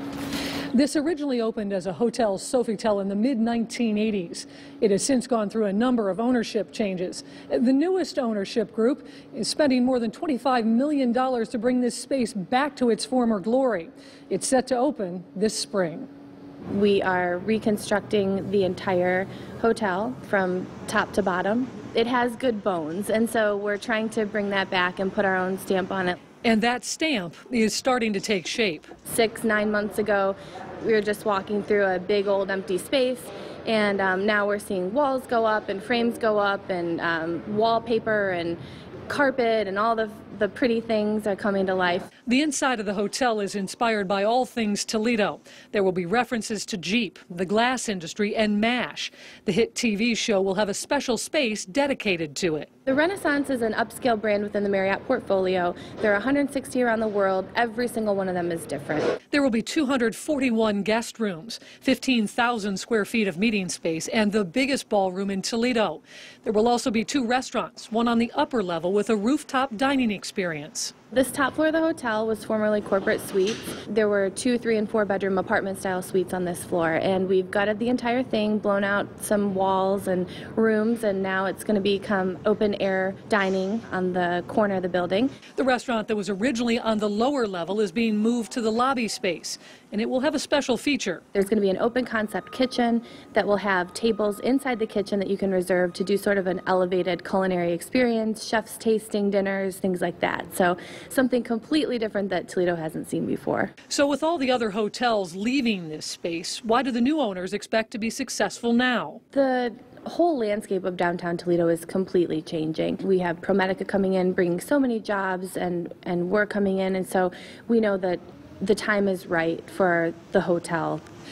This originally opened as a Hotel Sofitel in the mid-1980s. It has since gone through a number of ownership changes. The newest ownership group is spending more than $25 million to bring this space back to its former glory. It's set to open this spring. We are reconstructing the entire hotel from top to bottom. It has good bones, and so we're trying to bring that back and put our own stamp on it. And that stamp is starting to take shape. Six, nine months ago, we were just walking through a big old empty space and um, now we're seeing walls go up and frames go up and um, wallpaper and carpet and all the, the pretty things are coming to life. The inside of the hotel is inspired by all things Toledo. There will be references to Jeep, the glass industry, and MASH. The hit TV show will have a special space dedicated to it. The Renaissance is an upscale brand within the Marriott portfolio. There are 160 around the world. Every single one of them is different. There will be 241 guest rooms, 15,000 square feet of meeting space, and the biggest ballroom in Toledo. There will also be two restaurants, one on the upper level with a rooftop dining experience. This top floor of the hotel was formerly corporate suites. There were two, three, and four bedroom apartment style suites on this floor, and we've gutted the entire thing, blown out some walls and rooms, and now it's going to become open air dining on the corner of the building. The restaurant that was originally on the lower level is being moved to the lobby space, and it will have a special feature. There's going to be an open concept kitchen that will have tables inside the kitchen that you can reserve to do sort of an elevated culinary experience, chefs tasting dinners, things like that. So something completely different that Toledo hasn't seen before. So with all the other hotels leaving this space, why do the new owners expect to be successful now? The whole landscape of downtown Toledo is completely changing. We have ProMedica coming in, bringing so many jobs and, and we're coming in, and so we know that the time is right for the hotel.